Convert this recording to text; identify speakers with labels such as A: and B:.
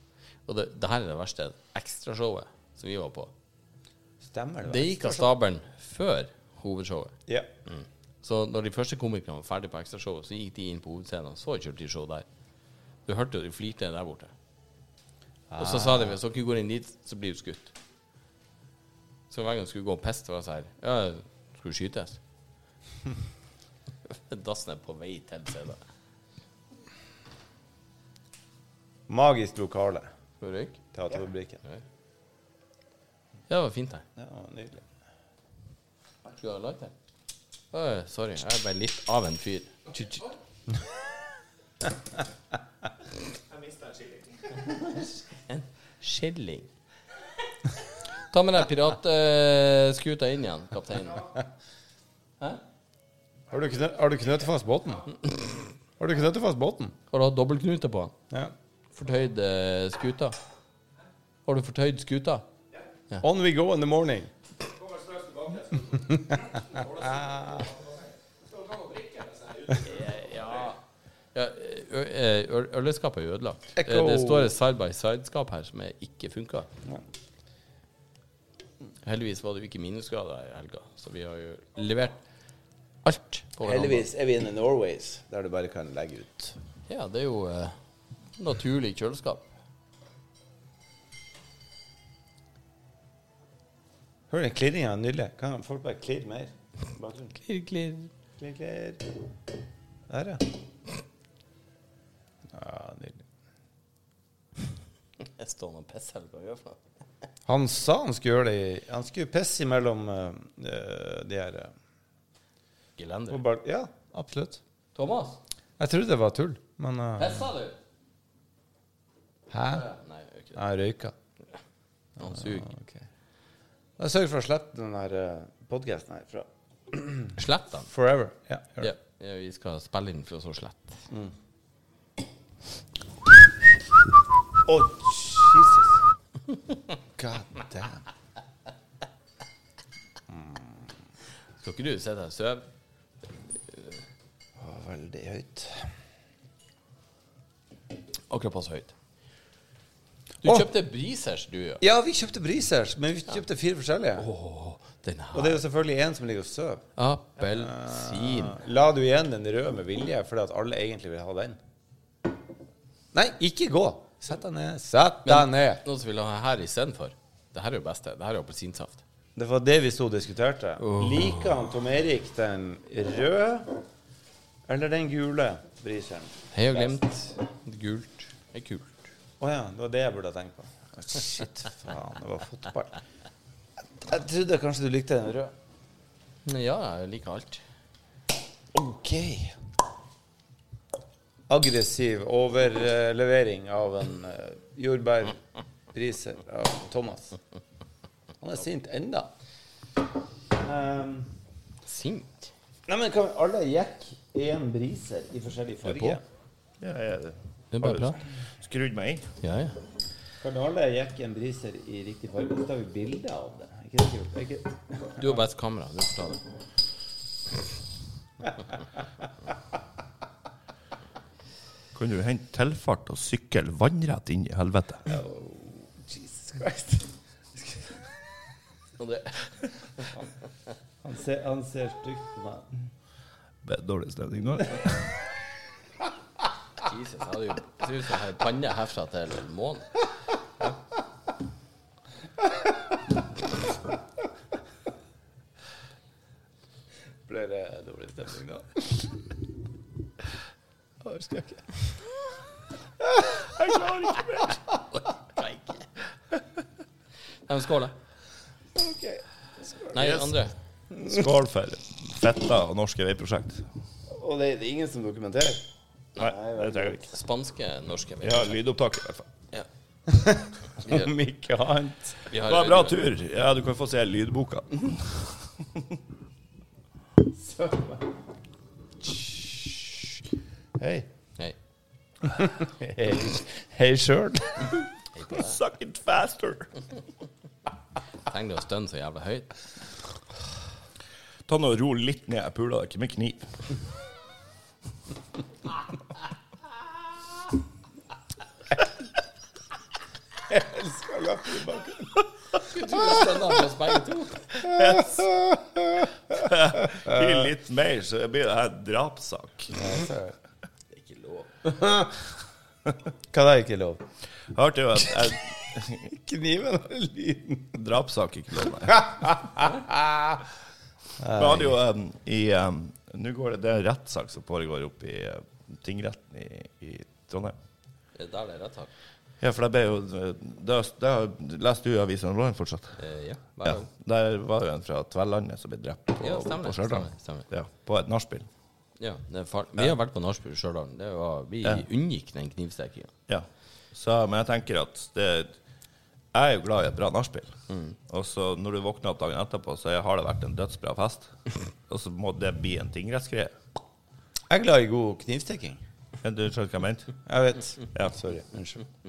A: Og det, det her er det verste. Ekstrashowet som vi var på.
B: Stemmer det?
A: Det gikk av stabelen før hovedshowet.
B: Ja.
A: Så når de første komikerne var ferdig på ekstrashowet, så gikk de inn på hovedscenen, så kjørte de show der. Du hørte jo de flirte der borte. Og så sa de hvis dere går inn dit, så blir du skutt. Så hver gang du skulle gå og pisse, var det sånn her Ja, skulle du skytes? Dassen er på vei til scenen.
B: Magisk lokale.
A: Skal du røyke?
B: Teaterfabrikken.
A: Ja, det var fint her.
B: Ja, nydelig.
A: Skulle du ha light her? Åh, sorry, jeg er bare litt av en fyr. Tjut, tjut. En skilling. Ta med deg piratskuta inn igjen, kapteinen.
B: Har du, knø- har du knøttet fast båten? Har du knøttet fast båten?
A: Har du hatt dobbeltknute på den?
B: Ja.
A: Fortøyd eh, skuta? Har du fortøyd skuta?
B: On we go in the morning.
A: Ja, ø- ø- ø- Øleskapet er jo ødelagt. Eh,
B: Ekko.
A: Det står et side-by-side-skap her som er ikke funka. Heldigvis var det jo ikke minusgrader i helga, så vi har jo levert alt. på verandaen.
B: Heldigvis er vi inne i Norways, der du bare kan legge ut.
A: Ja, det er jo eh, naturlig kjøleskap.
B: Hører du klirringa? Nydelig. Kan folk bare klirre mer? i Bakgrunnen.
A: Klirr, klirr.
B: Klirr, klirr. Der, ja. Ja, nydelig.
A: Jeg står og pisser eller hva jeg gjør for noe.
B: Han sa han skulle gjøre det i- Han skulle pisse imellom eh, de her eh, på
A: Gelender.
B: bal- Ja, absolutt.
A: Thomas,
B: Jeg trodde det var tull, men eh,
A: pissa du?
B: Hæ?
A: Nei, jeg gjør ikke det.
B: Jeg røyka.
A: Han suger.
B: Ok. Jeg sørger for å slette den her podkasten her fra
A: Slett han.
B: Forever. Ja, gjør
A: Ja,
B: det.
A: ja, vi skal spille inn for å så slett.
B: Oh, Jesus. God damn.
A: Skal ikke du sitte her og sove?
C: Det var veldig høyt.
A: Akkurat passe høyt. Du
B: Åh!
A: kjøpte Brisers, du, ja.
B: Ja, vi kjøpte brisers, men vi kjøpte fire forskjellige.
A: Åh, den
B: Og det
A: her.
B: er jo selvfølgelig én som ligger og sover.
A: Appelsin.
B: La du igjen den røde med vilje, fordi at alle egentlig vil ha den? Nei, ikke gå! Sett deg ned. Sett deg ned.
A: Noen som vil ha her istedenfor. Det her er jo beste. Det her er jo appelsinsaft.
B: Det var det vi sto og diskuterte. Liker han Tom Erik den røde eller den gule briseren?
A: Hei og glemt. Gult er kult.
B: Å ja, det var det jeg burde ha tenkt på. Shit, faen. Det var fotball. Jeg trodde kanskje du likte den røde.
A: Ja, jeg liker alt.
B: OK. Aggressiv overlevering av en eh, jordbærpriser av Thomas. Han er sint enda. Ehm,
A: Sint.
B: nei, men kan vi alle jekke én briser i forskjellig farge?
D: Ja, jeg er det.
A: Det er bare
D: Har du
A: prat.
D: Skrudd meg inn.
A: Ja, ja.
B: Kan alle jekke en briser i riktig farge? Så tar vi bilde av det. Er Ikke det kult? Er ikke-
A: Du har best kamera. Du får ta det.
D: Kan du hente tilfart og sykle vannrett inn i helvete?
B: Jesus Christ.
A: Og det.
B: Han ser, han ser stygt på meg.
D: Det er dårlig stemning nå.
A: Jesus, jeg hadde jo det ser ut som jeg hadde panne herfra til månen.
B: Blir det dårlig stemning da? Orker jeg ikke.
A: Nei, men skål, da. Nei, andre.
D: Skål for fetta og norske veiprosjekt.
B: Og det, det er ingen som dokumenterer?
D: Nei, det trenger vi ikke.
A: Spanske, norske.
D: Vi har lydopptak i hvert fall.
A: Ja.
B: Om ikke annet.
A: Vi
D: Det
A: har
D: var en bra tur. Ja, du kan få se lydboka.
B: Hei.
A: Nei.
B: Hei, hei sjøl.
D: Suck it faster.
A: Trenger du å stønne så jævla høyt?
D: Ta nå og ro litt ned. Jeg puler deg ikke med kniv.
A: Jeg tror jeg stønner med oss begge to.
D: Gi
B: Eh.
D: litt mer, så blir det her drapssak.
A: Det er ikke lov.
B: Hva er ikke lov?
D: Hørte jo at jeg
B: Kniven og lyden.
D: Drapssak ikke lov, nei. Vi hadde jo um, i um, Nå går det, det er en rettssak som foregår oppe i eh, tingretten i, i Trondheim.
A: Det er der det er rett tak.
D: Ja, for det ble jo eh, Det, det leste du i avisen Online fortsatt?
A: Eh, ja, hver
D: Ja.
A: gang.
D: Der var jo en fra Tverlandet som ble drept på,
A: Ja, stemmer,
D: på Stjørdal.
A: stemmer, stemmer.
D: Ja, på et nachspiel.
A: Ja, det er far. Vi har vært på nachspiel i Stjørdal. Det var- Vi
D: Ja.
A: unngikk den knivstikkinga.
D: Ja. Så, men jeg tenker at det, jeg er jo glad i et bra nachspiel.
A: Mm.
D: Og så når du våkner opp dagen etterpå, så har det vært en dødsbra fest. og så må det bli en tingrettsgreie.
B: Jeg er glad i god knivstikking.
D: Ja, Du skjønner hva jeg mente?
B: Jeg vet.
D: Ja, sorry. Unnskyld.